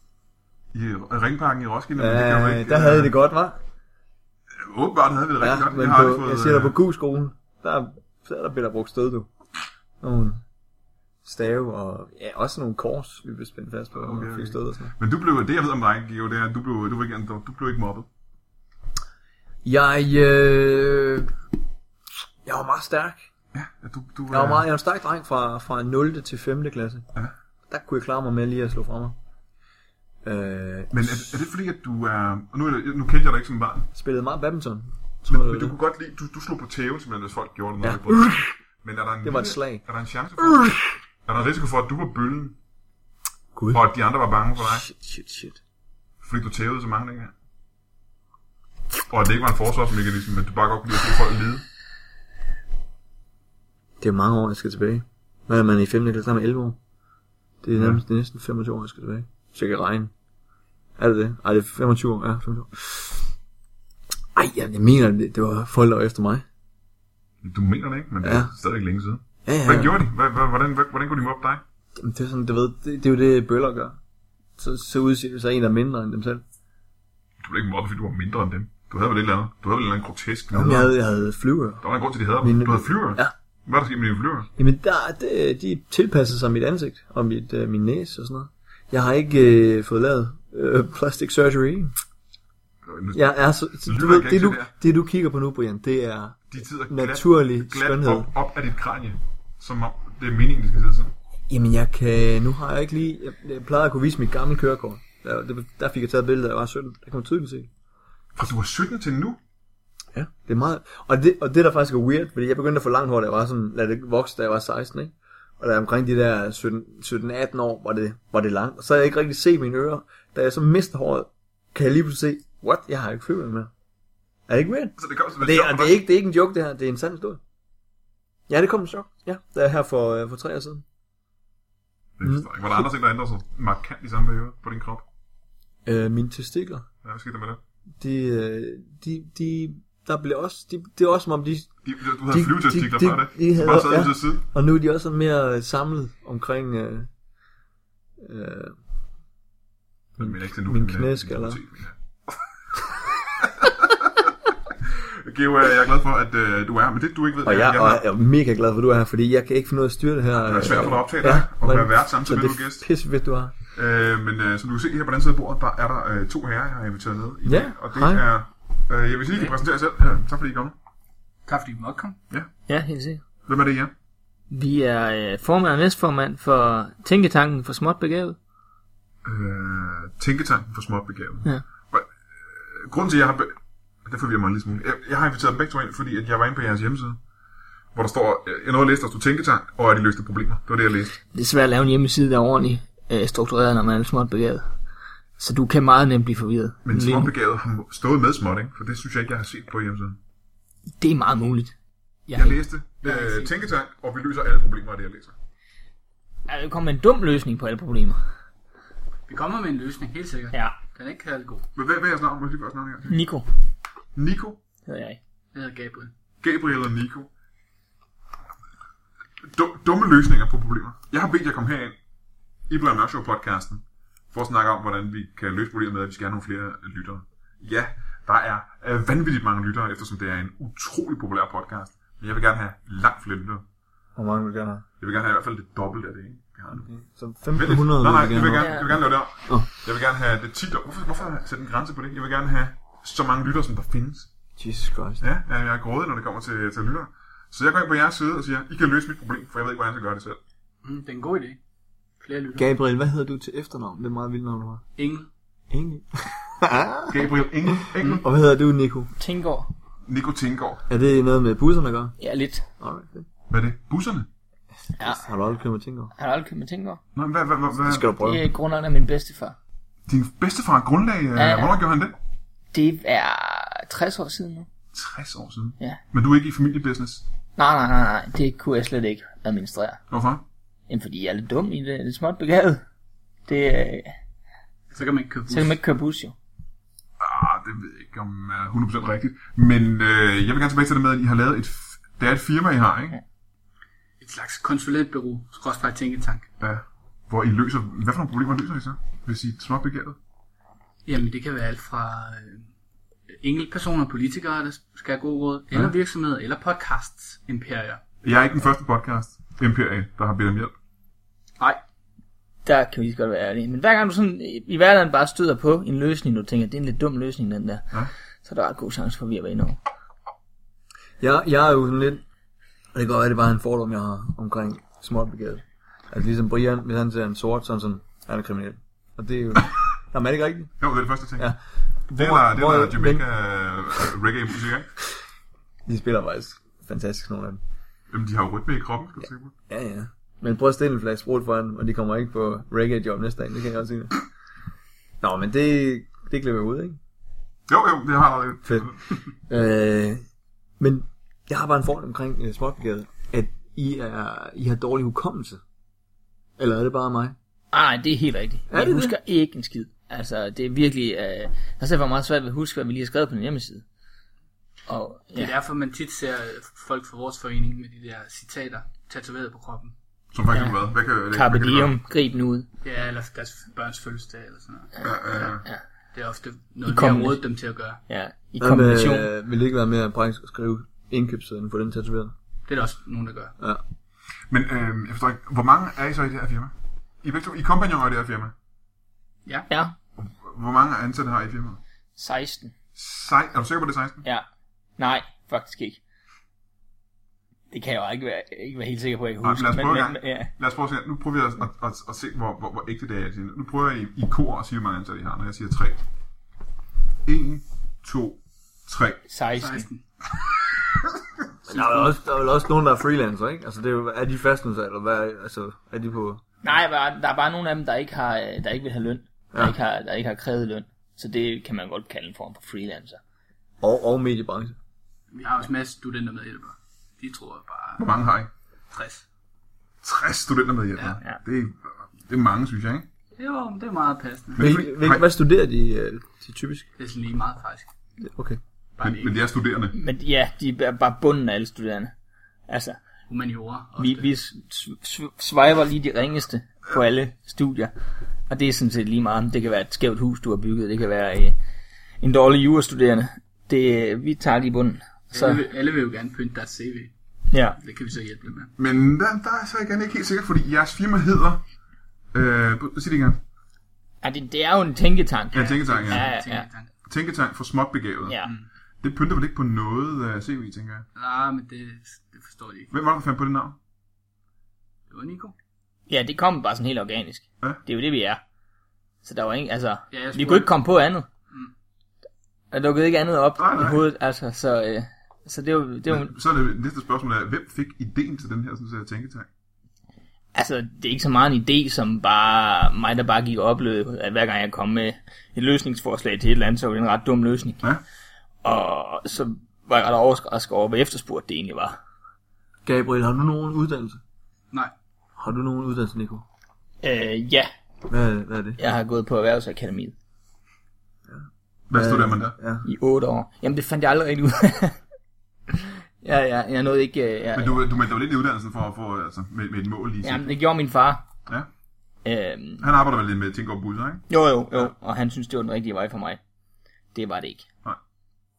I ringparken i Roskilde, men det kan jo Ja, ikke... Øh, øh, der havde I det godt, var? Åbenbart havde vi det Ja, rigtig godt. men Jeg har aldrig på, fået, jeg siger dig øh, på Q-skolen, der, der, der blev der brugt stød, du. Nogle stave og ja, også nogle kors, vi blev spændt fast på, okay, Okay, og okay. fik stød og sådan noget. Men du blev, det jeg ved om dig, Geo, det er, at du blev, du, var ikke, du blev ikke mobbet. Jeg, øh, jeg var meget stærk. Ja, at du, øh, du Jeg var, meget, jeg var en stærk dreng fra, fra 0. til 5. klasse. Ja. Der kunne jeg klare mig med lige at slå fra mig. Øh, Men er, er, det fordi, at du er... Og nu, er det- nu kendte jeg dig ikke som barn, spillede meget badminton. men, tror jeg, men du det var. kunne godt lide... Du, du slog på tæven, simpelthen, hvis folk gjorde det. når Ja. du brød dig. Men er der en Det var et lille- slag. Er der en chance for... Er der en risiko for, at du var bøllen, Gud. og at de andre var bange for dig, Shit, shit, shit. fordi du tævede så mange dengang? Og at det ikke var en forsvarsmekanisme, men du bare godt kunne lide at se folk lide. Det er mange år, jeg skal tilbage. Hvad er man i 5. klasse? Der er man 11 år. Det er, nærmest, det er næsten 25 år, jeg skal tilbage. Så jeg kan regne. Er det det? Ej, det er 25 år. Ja, 25 år. Ej, jamen, jeg mener, det, det var folk, der var efter mig. Du mener det ikke, men det er Ja. stadig længe siden. Ja, ja. Hvad ja. gjorde de? Hvad- hvad- Hvordan, hvordan, hvordan kunne de mobbe dig? Jamen, det er sådan, du ved, det, det er jo det, bøller gør. Så, så udser det sig en, der er mindre end dem selv. Du blev ikke mobbet, fordi du var mindre end dem. Du havde vel et eller andet. Du havde vel en eller anden grotesk Jamen, jeg leder. havde, jeg havde flyver. Der var en grund til, at de havde Mine- dem. Du havde flyver. Ja. Hvad er der sket med dine flyver? Jamen, der, det, de tilpassede sig mit ansigt og mit, øh, min næse og sådan noget. Jeg har ikke øh, fået lavet øh, plastic surgery. Ja. Jeg er så, lyder du ved, ikke det, du, til det her. det du kigger på nu, Brian, det er De tider naturlig glat, glat skønhed. op, op af dit kranje, som om det er meningen, det skal sidde sådan. Jamen, jeg kan... Nu har jeg ikke lige... Jeg, jeg plejede at kunne vise mit gamle kørekort. Der, det- der fik jeg taget billeder, da jeg var 17. Der kunne man tydeligt se. Fra du var 17 til nu? Ja. Det er meget... Og det, og det der faktisk er weird, fordi jeg begyndte at få langt hår, da jeg var sådan... Lad det vokse, da jeg var 16, ikke? Og da jeg omkring de der 17-18 år, var det, var det langt. Og så har jeg ikke rigtig set mine ører. Da jeg så mister håret, kan jeg lige pludselig se... What? Jeg har ikke følt med. Er det ikke weird? Så det kom som Det er, det, er ikke, det er ikke en joke, det her. Det er en sand historie. Ja, det kom som chok. Ja, det er her for, øh, for tre år siden. Det forstår jeg ikke. Var der andre ting, der ændrede sig markant i samme periode på din krop? Øh, mine testikler, Ja, Hvad skete der med det? de, øh, de, de, der blev også, de, det er også som om de, De, du, du havde De- flyvetestikler de- før de- det. de De havde- bare sad ja. ja. til side. og nu er de også sådan mere øh, samlet omkring øh, øh, Men jeg mener ikke til nu. Min men, øh, knæskaller. min pubertet, mener jeg. Geo, øh, jeg er glad for, at øh, du er her, men det du ikke ved, Og er, jeg, at og jeg er mega glad for, at du er her, fordi jeg kan ikke finde ud af at styre det her. Øh, Det er svært for dig at optage dig og være vært samtidig med, du er gæst. Det er pisse fedt, du har. Øh, men øh, som du kan se her på den side af bordet, der er der øh, to herrer, jeg har inviteret med i Ja, dag, og det hej. er... Øh, jeg vil sige, at I kan præsentere jer selv. Øh, tak fordi I kom. Tak fordi vi måtte komme. Ja, helt sikkert. Hvem er det, I er? Vi er øh, formand og næstformand for Tænketanken for Småt Begavet. Øh, Tænketanken for småt begavet. Ja. Øh, Grunden til, at jeg har... Be- det forvirrer mig en lille smule. Jeg, jeg har inviteret dem begge to ind, fordi at jeg var inde på jeres hjemmeside, hvor der står, øh, jeg nåede at læse, der stod Tænketank, og at I løste problemer. Det var det, jeg læste. Det er svært at lave en hjemmeside, der er ordentligt øh, struktureret, når man er småt begavet. Så du kan meget nemt blive forvirret. Men Lige nu. småbegavet har stået med småt, ikke? For det synes jeg ikke, jeg har set på hjemmesiden. Det er meget muligt. Jeg Jeg, læste øh, Tænketank, og vi løser alle problemer af det, jeg læser. jeg, jeg kom med en dum løsning på alle problemer. Vi kommer med en løsning, helt sikkert. Ja. Den er ikke kaldet god. Men hvad, hvad er jeres navn? Må jeg lige få jeres navn her? Nico Nico? hedder jeg. Den hedder Gabriel. Gabriel og Nico. Du- dumme løsninger på problemer. Jeg har bedt jer komme herind i Brian Mørk Show podcasten for at snakke om, hvordan vi kan løse problemet med, at vi skal have nogle flere lyttere. Ja, der er øh, vanvittigt mange lyttere, eftersom det er en utrolig populær podcast. Men jeg vil gerne have langt flere lyttere. Hvor mange vil du gerne have? Jeg vil gerne have i hvert fald det dobbelte af det, ikke? vi har nu. Så Vent lidt. 1500 Nej, nej, vil jeg du vil gerne gerne, have. jeg vil gerne lave det om. Åh. Jeg vil gerne have det 10 dobbelte. Hvorfor, hvorfor sætte en grænse på det? Jeg vil gerne have så mange lyttere, som der findes. Jesus Christ. Ja, ja, jeg er grådig, når det kommer til, til lytter. Så jeg går ind på jeres side og siger, I kan løse mit problem, for jeg ved ikke, hvordan jeg skal gøre det selv. Mm, det er en god idé. Flere lytter. Gabriel, hvad hedder du til efternavn? Det er meget vildt navn, du har. Ingen. Engel. Gabriel Engel, Engel. Og hvad hedder du, Nico? Tænker. Nico Tinggaard. Er det noget med busserne at gøre? Ja, lidt. Alright, fedt. Hvad er det? Busserne? Ja. Har du aldrig kørt med tænker? Har du aldrig købt med Tænker? Nå, hvad, hvad, hvad, hvad? Det skal du prøve. Det er grunderne af min bedstefar. Din bedstefar grundlag, ja, ja. ja. hvornår gjorde han det? Det er 60 år siden nu. 60 år siden. Ja. Men du er ikke i familiebusiness. Nej, nej, nej, nej. Det kunne jeg slet ikke administrere. Hvorfor? Jamen, fordi jeg er lidt dum i det. Det er småt begavet. Det, øh, Så kan man ikke købe så kan man ikke køre bus, jo. Ah, det ved jeg ikke, om er 100% rigtigt. Men øh, jeg vil gerne tilbage til det med, at I har lavet et... f- Det er et firma, I har, ikke? Ja. Et slags konsulentbureau, skråsfejl tænketank. Ja. Hvor I løser... Hvad for nogle problemer løser I så? Hvis I er småt begavet? Jamen det kan være alt fra øh, enkeltpersoner og politikere, der skal have god råd, eller virksomheder, eller podcasts imperier. Jeg er ikke den første podcast, Imperie, der har bedt om hjælp. Nej, Der kan vi lige så godt være ærlige. Men hver gang du sådan i i hverdagen bare støder på en løsning, du tænker, det er en lidt dum løsning, den der, Ja. så er der ret god chance for, at vi er inde over. Jeg, jeg er jo sådan lidt, og det kan godt være, det er bare en fordom, jeg har omkring småt begavet. Altså ligesom Brian, hvis han ser en sort, så er han sådan, han er kriminel. Og det er jo... Jamen er det ikke rigtigt? Jo, det er det første, jeg tænker. Ja. Det er der, det er hvor- der Jamaica øh, reggae musik, ikke? De spiller faktisk fantastisk, nogle af dem. Jamen, de har jo rytme i kroppen, skal du tænke på. Ja, ja. Men prøv at stille en flaske sprut foran, og de kommer ikke på reggae-job næste dag, det kan jeg også sige. dig. Nå, men det, det klipper jeg ud, ikke? Jo, jo, det har der lidt. Fedt. Øh, men jeg har bare en fordom omkring uh, småtbegavet, at I, er, I har dårlig hukommelse. Eller er det bare mig? Nej, det er helt rigtigt. Er jeg det husker ikke en skid. Altså, det er virkelig... Øh, altså, det var meget svært ved at huske, hvad vi lige har skrevet på den hjemmeside. Og, det er ja, derfor man tit ser øh, folk fra vores forening med de der citater tatoveret på kroppen. Som for eksempel hvad? Hvad kan, hvad Carpe kan det være? Diem, grib nu ud. Ja, eller deres børns fødselsdag eller sådan noget. Ja, ja, ja. Det er ofte noget, vi har kommende- rådet dem til at gøre. Ja, i Hvad kombination. Med, øh, vil det ikke være mere praktisk at skrive indkøbssiden for den tatoveret? Det er der også nogen, der gør. Ja. Men øh, jeg forstår ikke, hvor mange er I så i det her firma? I er begge to, I er kompagnoner i det her firma. Ja, Hvor mange ansatte har I i firmaet? 16. Sej, er du sikker på, det er 16? Ja. Nej, faktisk ikke. Det kan jeg jo ikke være, ikke være helt sikker på, at jeg kan Nej, huske. lad os prøve en gang. ja. Lad os prøve at se, nu prøver vi at, at, at, at se, hvor, hvor, hvor ægte det er. jeg siger. Nu prøver jeg i, i kor at sige, hvor mange ansatte I har, når jeg siger 3. 1, 2, 3. 16. 16. Der er, vel også, der er vel også nogen, der er freelancer, ikke? Altså, det er, jo- er de fastansat, eller hvad? er- Altså, er de på... Nej, bare- der er bare nogle af dem, der ikke, har, øh, der ikke vil have løn. Der, ja. ikke har, der ikke har krævet løn. Så det kan man godt kalde en form for freelancer. Og, og mediebranche. Vi har også masser af studenter med hjælper. De tror bare Hvor mange har I? 60. 60 studenter med hjælp. Ja, ja. Det er Det er mange, synes jeg, ikke? Jo, men det er meget passende. Men, Hvil, hvil, hvad studerer de, øh, de typisk? Det er sådan lige meget faktisk. Okay. Bare men, men det det er studerende. Men ja, de er bare bunden af alle studerende. Altså, humaniora. vi, ofte. vi sv- sv- swiper lige de ringeste på alle studier. Og det er sådan set lige meget. om Det kan være et skævt hus, du har bygget. Det kan være øh, en dårlig jurastuderende. Det, øh, vi tager lige bunden. Alle, Så, vil, alle vil jo gerne pynte deres CV. ja. Det kan vi så hjælpe dem med. Men der, der er jeg så igen ikke helt sikker, fordi jeres firma hedder... Øh, sig det igen. ja det, det er jo en tænketank. Ja, tænketank, ja. Ja, Tænker ja. jeg tanker. Tænketank for småbegavet. ja. Det pynter vel ikke på noget uh, CV, tænker jeg. Nej, Ah, men det, det forstår de ikke. Hvem var det, der fandt på det navn? Det var Nico. Ja, det kom bare sådan helt organisk. Ja. Det er jo det, vi er. Så der var ingen, altså, Ja, jeg vi kunne spurgte- ikke komme på andet. Mm. Der dukkede ikke andet op Nej, Mm. nej. i hovedet, altså, så, øh, så det var, det var, Så er det næste spørgsmål er, hvem fik ideen til den her sådan, set, tænketank? altså, det er ikke så meget en idé, som bare mig, der bare gik og oplevede, at hver gang jeg kom med et løsningsforslag til et eller andet, så var det en ret dum løsning. Ja. Og så var jeg ret overrasket over, hvor efterspurgt det egentlig var. Gabriel, har du nogen uddannelse? Nej. Har du nogen uddannelse, Nico? Øh, ja, Hvad, hvad er det? jeg har gået på Erhvervsakademiet Hvad stod der, man der? Ja. i otte år. Jamen, det fandt jeg aldrig rigtig ud af. ja, ja, jeg nåede ikke... øh, Jeg, Men du, du meldte dig vel ind i uddannelsen for at få, altså, med, med et mål lige Jamen, det gjorde min far. Ja. Øhm, Han arbejder vel lidt med tænker over busser, ikke? jo, jo, jo. Og han synes, det var den rigtige vej for mig. Det var det ikke. Nej.